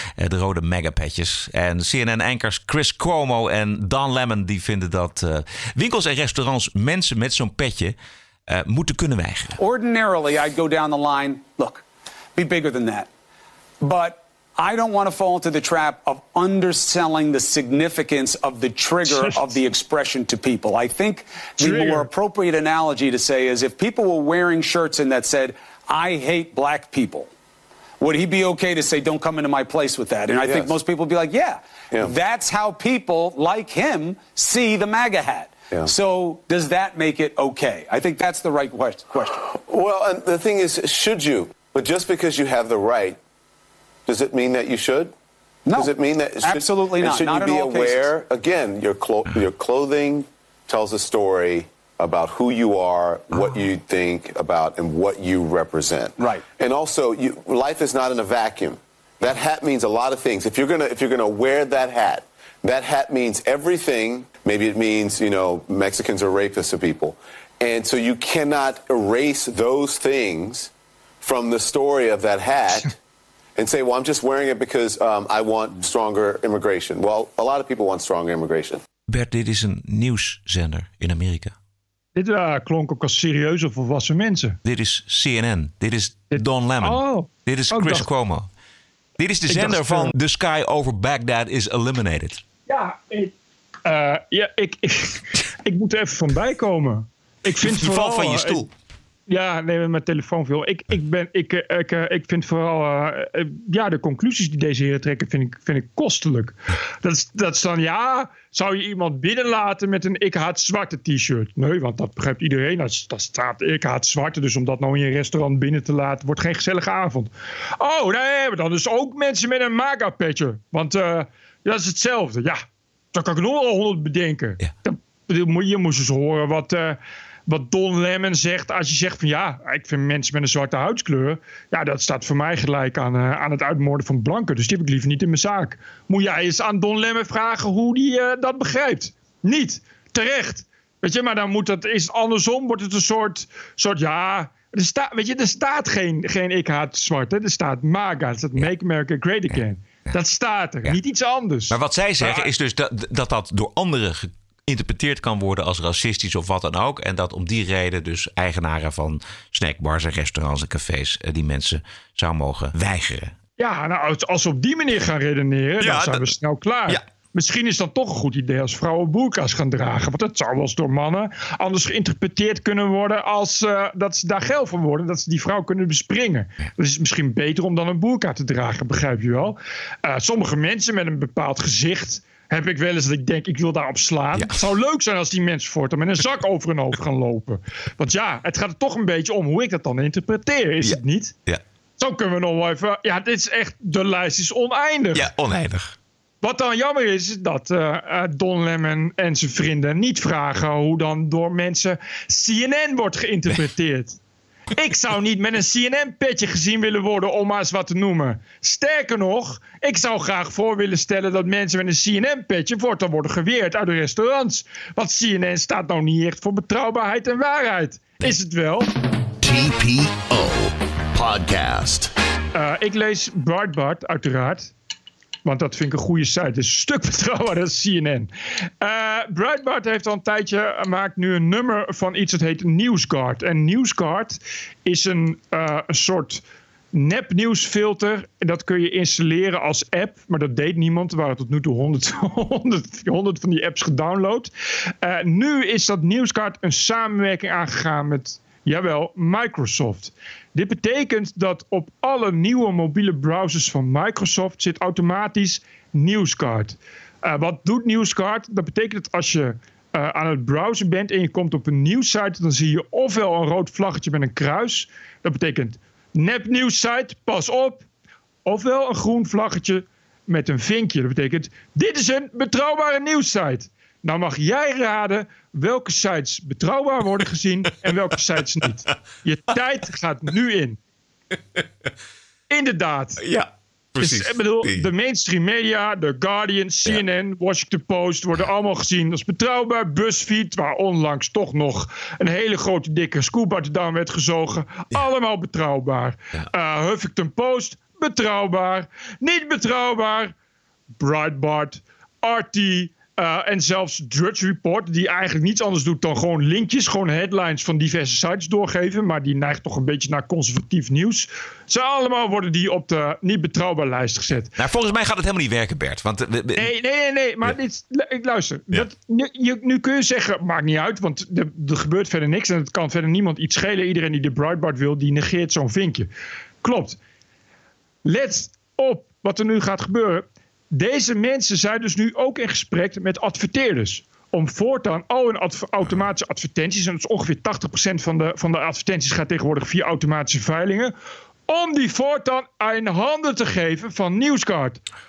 Eh, de rode mega petjes. En CNN-ankers Chris Cuomo en Don Lemon die vinden dat eh, winkels en restaurants mensen met zo'n petje eh, moeten kunnen weigeren. Ordinarily, I'd go down the line, look, be bigger than that. But I don't want to fall into the trap of underselling the significance of the trigger of the expression to people. I think the Trigger. more appropriate analogy to say is if people were wearing shirts and that said, I hate black people, would he be okay to say, don't come into my place with that? And I think most people would be like, yeah, that's how people like him see the MAGA hat. Yeah. So does that make it okay? I think that's the right question. Well, and the thing is, should you? But just because you have the right, does it mean that you should? No, Does it mean that? Should, absolutely not. Should Not you be aware? Again, your clo- your clothing tells a story about who you are, what you think about, and what you represent. Right. And also, you, life is not in a vacuum. That hat means a lot of things. If you're gonna if you're gonna wear that hat, that hat means everything. Maybe it means you know Mexicans are rapists of people, and so you cannot erase those things from the story of that hat. And say, well, I'm just wearing it because um, I want stronger immigration. Well, a lot of people want stronger immigration. Bert, dit is een nieuwszender in Amerika. Dit eh, klonk ook als serieuze volwassen mensen. Dit is CNN. Dit is Don Lemon. Oh. Dit is Oh, Chris dacht- Cuomo. Dit is de zender dacht, van eh, The Sky Over Baghdad is Eliminated. Ja, ik, eh, ja, ik, ik, ik moet er even van bijkomen. Ik vind Je valt vooral, van je eh, stoel. ik- ja, nee, mijn telefoon viel. Ik, ik, ben, ik, eh, ik, eh, ik vind vooral... eh, ja, de conclusies die deze heren trekken vind ik, vind ik kostelijk. Dat is, dat is dan, ja... Zou je iemand binnenlaten met een ik haat zwarte t-shirt? Nee, want dat begrijpt iedereen. Dat, dat staat ik haat zwarte. Dus om dat nou in je restaurant binnen te laten... wordt geen gezellige avond. Oh, nee, maar dan dus ook mensen met een maga-petje. Want dat is hetzelfde. Ja, dan kan ik nog wel honderd bedenken. Dan, moet- je moest eens horen wat, wat Don Lemon zegt. Als je zegt van ja, ik vind mensen met een zwarte huidskleur. Ja, dat staat voor mij gelijk aan, eh, aan het uitmoorden van blanken. Dus die heb ik liever niet in mijn zaak. Moet jij eens aan Don Lemon vragen hoe die eh, dat begrijpt? Niet. Terecht. Weet je, maar dan moet dat, is het andersom, wordt het een soort, soort ja... Er staat, weet je, er staat geen, geen ik haat zwart. Hè? Er staat MAGA. Er staat Make America Great Again. Dat staat er. Niet iets anders. Maar wat zij zeggen is dus dat, dat dat door anderen geïnterpreteerd kan worden als racistisch of wat dan ook. En dat om die reden dus eigenaren van snackbars en restaurants en cafés eh, die mensen zou mogen weigeren. Ja, nou, als, we op die manier gaan redeneren, Ja, dan zijn we snel klaar. Misschien is dat toch een goed idee als vrouwen boerka's gaan dragen. Want dat zou wel eens door mannen anders geïnterpreteerd kunnen worden als eh, dat ze daar geld van worden. Dat ze die vrouw kunnen bespringen. Dat is misschien beter om dan een boerka te dragen, begrijp je wel. Eh, sommige mensen met een bepaald gezicht heb ik wel eens dat ik denk, ik wil daarop slaan. Het zou leuk zijn als die mensen voortaan met een zak over hun hoofd gaan lopen. Want ja, het gaat er toch een beetje om hoe ik dat dan interpreteer, is het niet? Ja. Zo kunnen we nog wel even... Ja, dit is echt... De lijst is oneindig. Ja, oneindig. Wat dan jammer is, is dat eh, eh, Don Lemon en zijn vrienden niet vragen hoe dan door mensen CNN wordt geïnterpreteerd. Ik zou niet met een CNN-petje gezien willen worden, om maar eens wat te noemen. Sterker nog, ik zou graag voor willen stellen dat mensen met een CNN-petje voortaan worden geweerd uit de restaurants. Want CNN staat nou niet echt voor betrouwbaarheid en waarheid. Is het wel? TPO Podcast. Eh, ik lees Breitbart, uiteraard. Want dat vind ik een goede site. Is een stuk betrouwbaarder dan CNN. Eh Breitbart heeft al een tijdje... maakt nu een nummer van iets dat heet NewsGuard. En NewsGuard is een, eh, een soort nepnieuwsfilter. Dat kun je installeren als app. Maar dat deed niemand. Er waren tot nu toe 100, 100, 100 van die apps gedownload. Eh, nu is dat NewsGuard een samenwerking aangegaan met... Jawel, Microsoft. Dit betekent dat op alle nieuwe mobiele browsers van Microsoft zit automatisch NewsGuard. Eh, wat doet NewsGuard? Dat betekent dat als je eh, aan het browsen bent en je komt op een nieuwssite, dan zie je ofwel een rood vlaggetje met een kruis. Dat betekent nepnieuwssite, pas op. Ofwel een groen vlaggetje met een vinkje. Dat betekent, dit is een betrouwbare nieuwssite. Nou mag jij raden welke sites betrouwbaar worden gezien en welke sites niet. Je tijd gaat nu in. Inderdaad. Ja, precies. Dus, ik bedoel, de mainstream media, The Guardian, CNN, Washington Post worden allemaal gezien als betrouwbaar. BuzzFeed, waar onlangs toch nog een hele grote dikke de duim werd gezogen. Allemaal betrouwbaar. Uh, Huffington Post, betrouwbaar. Niet betrouwbaar. Breitbart, RT, uh, en zelfs Drudge Report, die eigenlijk niets anders doet dan gewoon linkjes, gewoon headlines van diverse sites doorgeven. Maar die neigt toch een beetje naar conservatief nieuws. Ze allemaal worden die op de niet betrouwbaar lijst gezet. Nou, volgens mij gaat het helemaal niet werken, Bert. Want, nee, nee, nee, nee. Maar dit, ik luister. Dat, nu, je, nu kun je zeggen, maakt niet uit, want er, er gebeurt verder niks. En het kan verder niemand iets schelen. Iedereen die de Breitbart wil, die negeert zo'n vinkje. Klopt. Let op wat er nu gaat gebeuren. Deze mensen zijn dus nu ook in gesprek met adverteerders. Om voortaan al hun automatische advertenties, en dat is ongeveer 80% van de, van de advertenties gaat tegenwoordig via automatische veilingen. Om die voortaan in handen te geven van Newsguard.